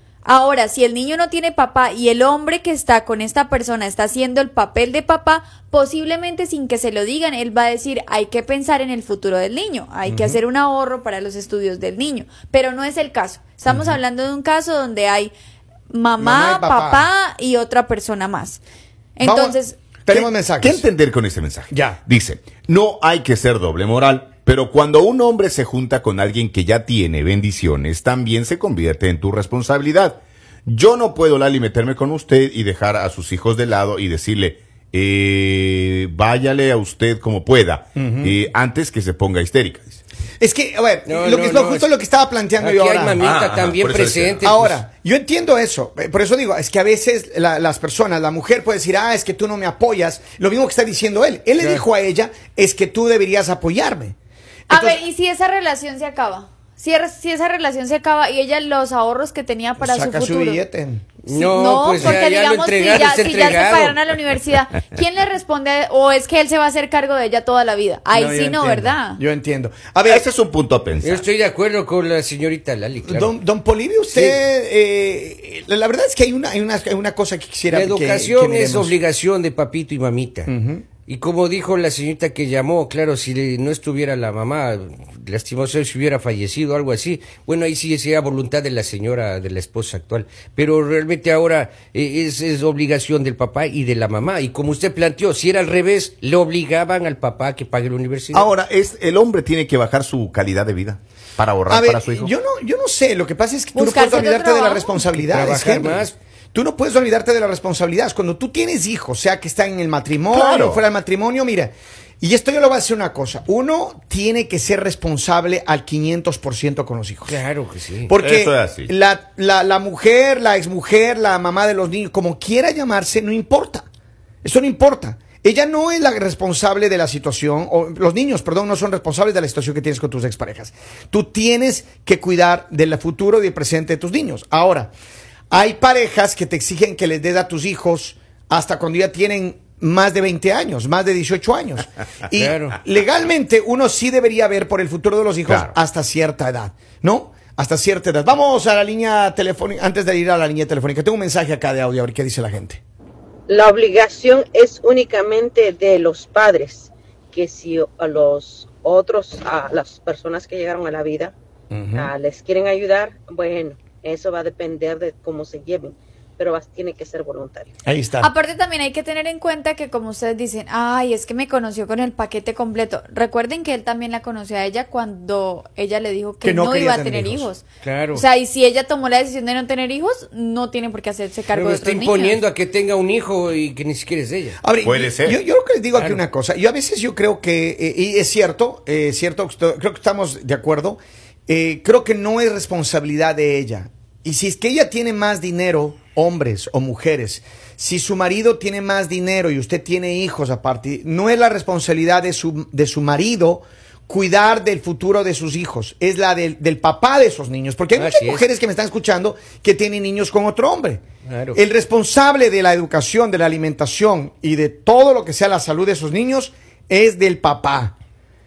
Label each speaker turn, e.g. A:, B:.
A: Ahora, si el niño no tiene papá y el hombre que está con esta persona está haciendo el papel de papá, posiblemente sin que se lo digan, él va a decir, hay que pensar en el futuro del niño, hay que hacer un ahorro para los estudios del niño. Pero no es el caso. Estamos hablando de un caso donde hay mamá,
B: Mamá y papá.
A: papá. y otra persona más.
B: Vamos-
A: Entonces,
B: tenemos
C: ¿Qué-
B: mensajes.
C: ¿Qué entender con este mensaje?
B: Ya.
C: Dice, no hay que ser doble moral, pero cuando un hombre se junta con alguien que ya tiene bendiciones, también se convierte en tu responsabilidad. Yo no puedo, Lali, meterme con usted y dejar a sus hijos de lado y decirle, eh, váyale a usted como pueda, eh, antes que se ponga histérica. dice.
B: Es que, a ver,
D: No,
B: lo
D: no,
B: que es
D: no,
B: justo
D: es-
B: lo que estaba planteando
D: Aquí
B: yo
D: hay
B: ahora.
D: mamita
C: Ah, ajá,
D: también
C: por eso decía.
D: presente. pues,
B: Ahora, Ah, yo entiendo eso. eh, Por eso digo, es que a veces la- las personas, la mujer puede decir, ah, es que tú no me apoyas. Lo mismo que está diciendo él. Él le
D: Claro.
B: dijo a ella, es que tú deberías apoyarme.
A: a
B: Entonces,
A: ver, ¿y si esa relación se acaba? Si, er- si esa relación se acaba y ella los ahorros que tenía para
B: saca
A: su
B: su,
A: futuro.
B: billete.
A: Sí,
D: No, pues ya-
A: porque
D: ya, lo
A: digamos, si
D: entregaron,
A: ya,
D: está
A: si ya se
D: entregado.
A: pagaron a la universidad, ¿quién le responde? a- o es que él se va a hacer cargo de ella toda la vida. Ahí
B: yo
A: sí, no,
B: entiendo,
A: ¿verdad?
B: Yo entiendo. A ver,
C: Ese es un punto a pensar.
D: Yo estoy de acuerdo con la señorita Lali. claro.
B: Don, don Polivio, usted, eh, la, la verdad es que hay una, hay una, hay una cosa que quisiera
D: la
B: que- que
D: educación es
B: miremos.
D: obligación de papito y mamita. Y como dijo la señorita que llamó, claro, si le- no estuviera la mamá, lastimosa, si hubiera fallecido, algo así, bueno, ahí sí sería voluntad de la señora, de la esposa actual. Pero realmente ahora eh, es, es obligación del papá y de la mamá. Y como usted planteó, si era al revés, le obligaban al papá a que pague la universidad.
C: Ahora, es, el hombre tiene que bajar su calidad de vida para ahorrar
B: A ver,
C: para su hijo.
B: yo no, yo no sé. Lo que pasa es que tú no
A: Buscarse
B: puedes
A: otro
B: olvidarte de las
A: trabajo.
B: responsabilidades,
D: Trabajar
B: Henry.
D: más.
B: Tú no puedes olvidarte de las responsabilidades. Cuando tú tienes hijos, sea que está en el matrimonio,
C: Claro.
B: fuera del matrimonio, mira. Y esto yo le voy a decir una cosa. Uno tiene que ser responsable al 500% con los hijos.
D: Claro que sí.
B: Porque
C: Eso es así.
B: La, la, la mujer, la exmujer, la mamá de los niños, como quiera llamarse, no importa. Eso no importa. Ella no es la responsable de la situación, o los niños, perdón, no son responsables de la situación que tienes con tus exparejas. Tú tienes que cuidar del futuro y del presente de tus niños. Ahora, hay parejas que te exigen que les des a tus hijos hasta cuando ya tienen más de 20 años, más de 18 años. Y
D: Claro.
B: legalmente uno sí debería ver por el futuro de los hijos
C: Claro.
B: hasta cierta edad, ¿no? Hasta cierta edad. Vamos a la línea telefónica, antes de ir a la línea telefónica, tengo un mensaje acá de audio, a ver qué dice la gente.
E: La obligación es únicamente de los padres, que si a los otros, a las personas que llegaron a la vida, ah, les quieren ayudar, bueno, eso va a depender de cómo se lleven, pero vas- tiene que ser voluntario.
B: Ahí está.
A: Aparte también hay que tener en cuenta que como ustedes dicen, ay, es que me conoció con el paquete completo. Recuerden que él también la conoció a ella cuando ella le dijo que,
B: Que no
A: no,
B: quería
A: iba a
B: tener
A: tener
B: hijos.
A: hijos.
D: Claro.
A: O sea, y si ella tomó la decisión de no tener hijos, no tiene por qué hacerse cargo
D: Pero
A: de
D: está
A: otros
D: imponiendo
A: niños.
D: a que tenga un hijo y que ni siquiera es de ella.
B: A ver,
C: Puede
B: yo-
C: ser.
B: Yo, yo creo que les digo aquí
D: Claro.
B: una cosa. Yo a veces yo creo que, eh, y es cierto, eh, es cierto, creo que estamos de acuerdo, eh, creo que no es responsabilidad de ella. Y si es que ella tiene más dinero, hombres o mujeres, si su marido tiene más dinero y usted tiene hijos aparte, no es la responsabilidad de su, de su marido cuidar del futuro de sus hijos, es la del, del papá de esos niños, porque hay muchas
D: Así es.
B: mujeres que me están escuchando que tienen niños con otro hombre.
D: Claro.
B: El responsable de la educación, de la alimentación y de todo lo que sea la salud de esos niños es del papá.